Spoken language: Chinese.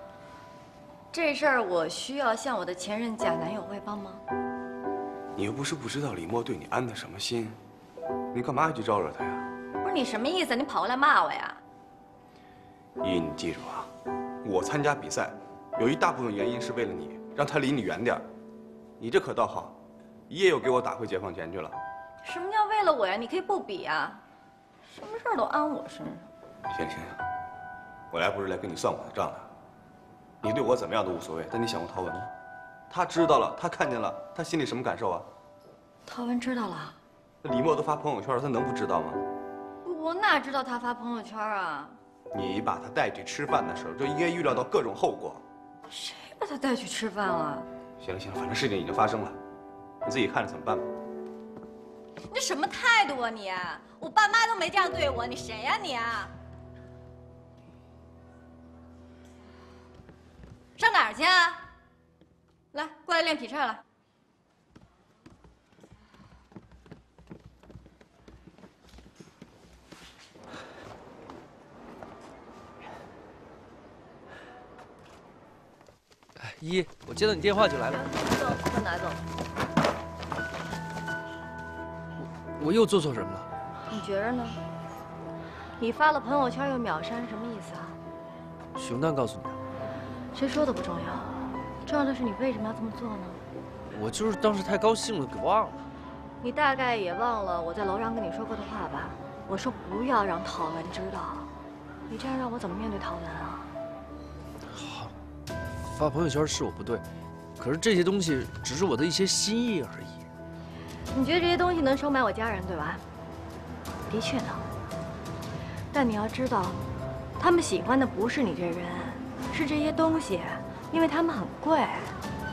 这事儿我需要向我的前任假男友汇报吗？你又不是不知道李默对你安的什么心，你干嘛要去招惹他呀？不是你什么意思？你跑过来骂我呀？依依，你记住啊，我参加比赛，有一大部分原因是为了你，让他离你远点你这可倒好，一夜又给我打回解放前去了。什么叫为了我呀？你可以不比啊，什么事儿都安我身上。行行，我来不是来跟你算我的账的。你对我怎么样都无所谓，但你想过陶文吗？他知道了，他看见了，他心里什么感受啊？陶文知道了。那李默都发朋友圈了，他能不知道吗？我哪知道他发朋友圈啊？你把他带去吃饭的时候，就应该预料到各种后果。谁把把他带去吃饭了。行了行了，反正事情已经发生了，你自己看着怎么办吧。你什么态度啊你？我爸妈都没这样对我，你谁呀你？上哪儿去啊？来，过来练劈叉来。哎，依依，我接到你电话就来了。走，走。我又做错什么了？你觉着呢？你发了朋友圈又秒删，什么意思啊？熊蛋告诉你的。谁说的不重要，重要的是你为什么要这么做呢？我就是当时太高兴了，给忘了。你大概也忘了我在楼上跟你说过的话吧？我说不要让陶文知道，你这样让我怎么面对陶文啊？好，发朋友圈是我不对，可是这些东西只是我的一些心意而已。你觉得这些东西能收买我家人，对吧？的确能。但你要知道，他们喜欢的不是你这人，是这些东西，因为他们很贵。